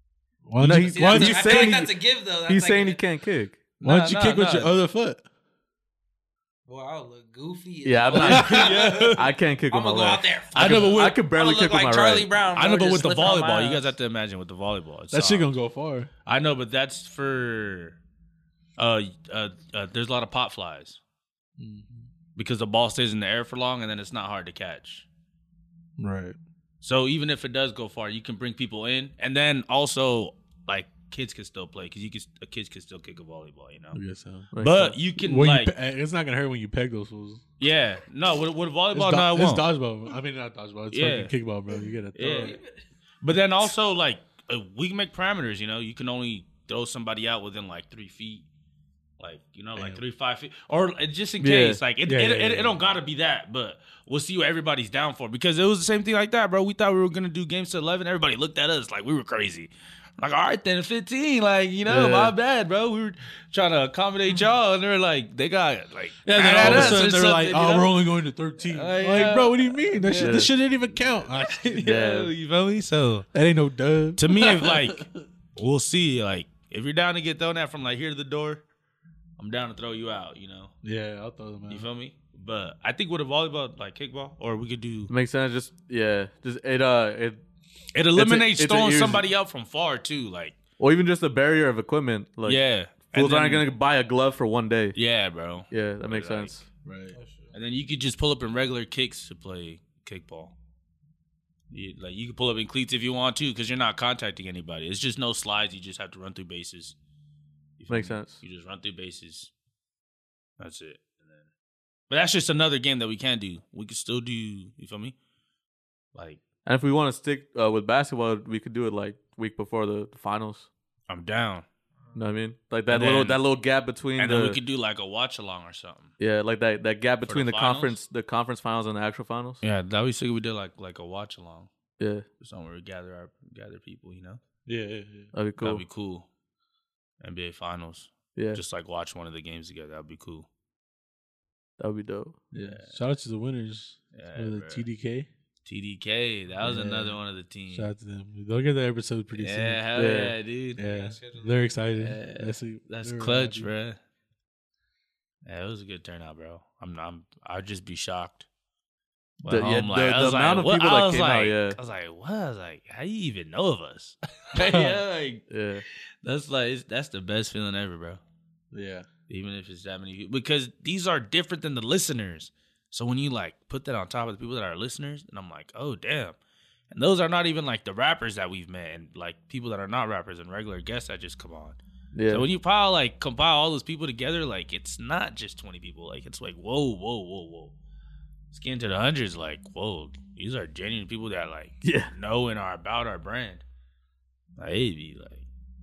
Why No, don't you, See, Why that's did a- you I say feel like he- that's a give though. That's He's like saying an- he can't kick. why don't you Nah, kick nah, with your nah. other foot? Boy, I'll look goofy. as Yeah, I'm fuck. not. I can't kick I'm with my gonna go out left. there. I, I could, know, but with- I could barely I'ma kick look with like my Charlie right. Brown. I know, bro, but just with the slipping on my volleyball, you ass. guys have to imagine with the volleyball. It's That shit soft. gonna go far. I know, but that's for uh, uh uh there's a lot of pop flies because the ball stays in the air for long and then it's not hard to catch. Right. So even if it does go far, you can bring people in, and then also like kids can still play because you can a kids can still kick a volleyball, you know. I guess so. But you can When you pe- like eh, it's not gonna hurt when you peg those fools. yeah no with, with It's, volleyball do- no it it's won't. dodgeball. I mean, not dodgeball. It's Yeah. fucking kickball, bro. You gotta throw. Yeah. it. But then also like uh, we can make parameters. You know, you can only throw somebody out within like three feet, like you know, like Damn. three five feet, or uh, just in Yeah. case. Like it, Yeah, it, yeah, it, yeah, it yeah. don't gotta be that, but we'll see what everybody's down for because it was the same thing like that, bro. We thought we were gonna do games to eleven. Everybody looked at us like we were crazy. Like all right then, fifteen. Like you know, Yeah. my bad, bro. We were trying to accommodate y'all, and they're like, they got like Mm-hmm. Yeah, then all mad of at a us sudden or they were like, something, "Oh, you know? we're only going to 13. Like, like, uh, bro, what do you mean? That Yeah. shit, this shit didn't even count. Like, yeah, Yeah. you feel me? So that ain't no dub. to me, if like we'll see, like if you're down to get thrown at from like here to the door, I'm down to throw you out. You know, Yeah, I'll throw them out. you feel me? But I think with a volleyball, like kickball, or we could do It makes sense. Just yeah, just it uh it It eliminates it's a throwing ears- somebody out from far too. Like or even just a barrier of equipment. Like, yeah, fools And then- aren't gonna buy a glove for one day. Yeah, Yeah, bro. that makes Like- sense. Right. And then you could just pull up in regular kicks to play kickball. You, like you can pull up in cleats if you want to, because you're not contacting anybody. It's just no slides. You just have to run through bases. You feel Makes me? sense. You just run through bases. That's it. And then, but that's just another game that we can do. We could still do. You feel me? Like And if we want to stick uh, with basketball, we could do it like week before the, the finals. I'm down. You know what I mean? Like that And little then- that little gap between And the then we could do like a watch along or something. yeah, like that that gap the between the, finals? conference the conference finals and the actual finals. Yeah, that we sick. if We did like like a watch along. Yeah. Something where we gather our gather people. You know. Yeah, yeah, yeah. That'd be cool. That'd be cool. NBA Finals. yeah, Just like watch one of the games together. That'd be cool. that'd be dope. Yeah. Shout out to the winners Yeah, of the bruh. TDK. TDK. That was Yeah. another one of the teams. Shout out to them. They'll get the episode pretty Mm. Yeah, hell Yeah. yeah, dude. soon. Yeah, schedule they're excited. Yeah. That's, a- That's they're clutch, happy. bro. Yeah, it was a good turnout, bro. I'm, I'm I'd just be shocked. The- Went yeah, home, the- I the was amount of what- people I that was came out, like, yeah. I was like, what? I was like, how do you even know of us? yeah, like Yeah, that's like it's, that's the best feeling ever, bro. Yeah. even if it's that many people, because these are different than the listeners. So when you like put that on top of the people that are listeners, and I'm like, oh damn, and those are not even like the rappers that we've met, and like people that are not rappers and regular guests that just come on. yeah. So when you pile like compile all those people together, like it's not just 20 people. Like it's like whoa, whoa, whoa, whoa. It's getting to the hundreds. Like whoa, these are genuine people that like yeah, know and are about our brand. Like, hey, be like